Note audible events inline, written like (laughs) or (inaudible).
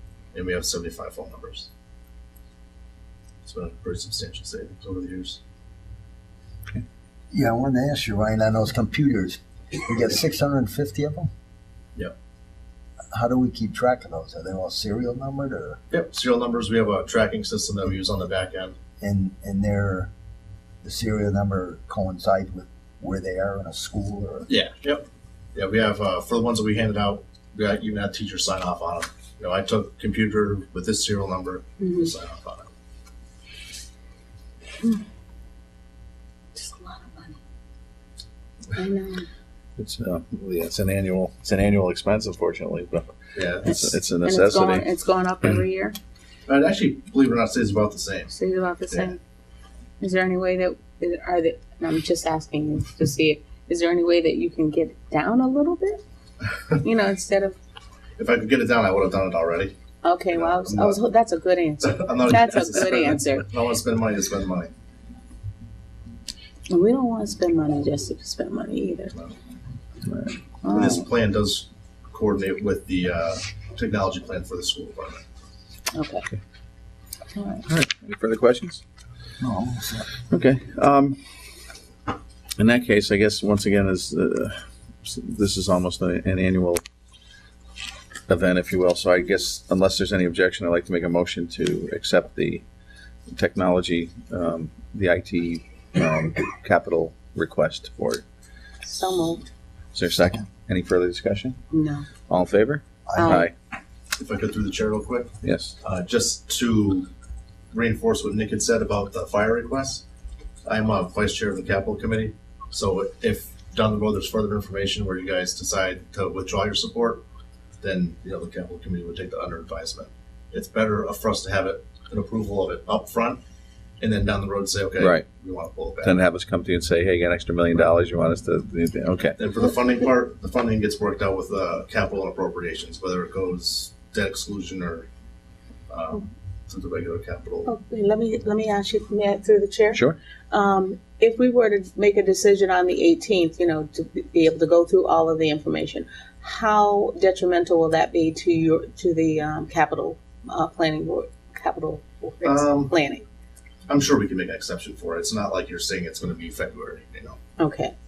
and we have seventy-five phone numbers. It's been a pretty substantial savings over the years. Yeah, I wanted to ask you, Ryan, on those computers, you got six hundred and fifty of them? Yep. How do we keep track of those? Are they all serial numbered or, Yep, serial numbers, we have a tracking system that we use on the back end. and, and they're, the serial number coincides with where they are in a school or? Yeah, yep. Yeah, we have, uh, for the ones that we handed out, we got, even had teachers sign off on them. You know, I took computer with this serial number, Mhm. sign off on it. Just a lot of money. I know. It's uh, yeah, it's an annual it's an annual expense, unfortunately, but Yeah, it's it's a And it's going, necessity. it's going up every year, and actually, believe it or not, stays about the same. so it's about the same. Is there any way that, that- are the, and I'm just asking you to see, if- is there any way that you can get it down a little bit? You know, instead of, If I could get it down, I would have done it already. (laughs) okay, well, I was, I was, that's a good answer. I'm (laughs) not That's a against good spending. answer. I don't want to spend money to spend money. And we don't wanna spend money just to spend money either. And this Oh, plan does coordinate with the uh, technology plan for the school department. okay. All right. Any further questions? No. Okay. Um, in that case, I guess once again is uh, this is almost a, an annual event, if you will. So I guess unless there's any objection, I'd like to make a motion to accept the technology, um, the IT um, capital request for. it. So moved, Is there a second? Any further discussion? no. Um, All in favor? Aye. If I could through the chair real quick, Yes. uh, just to reinforce what Nick had said about the fire request, I'm a vice chair of the capital committee. So if down the road there's further information where you guys decide to withdraw your support, then you know the capital committee would take that under advisement. It's better for us to have it an approval of it up front, and then down the road say, okay, Right. we want to pull it back. Then have us come to you and say, hey, you got an extra million dollars you want us to, okay. And for the funding part, the funding gets worked out with uh, capital and appropriations, whether it goes debt exclusion or um, to the regular capital. Okay, oh, let me, let me ask you, may I, through the chair? Sure. Um, if we were to make a decision on the eighteenth, you know, to be able to go through all of the information, how detrimental will that be to your, to the, um, capital, uh, planning board, capital board's Um, planning? I'm sure we can make an exception for it. It's not like you're saying it's going to be February, you know. Okay,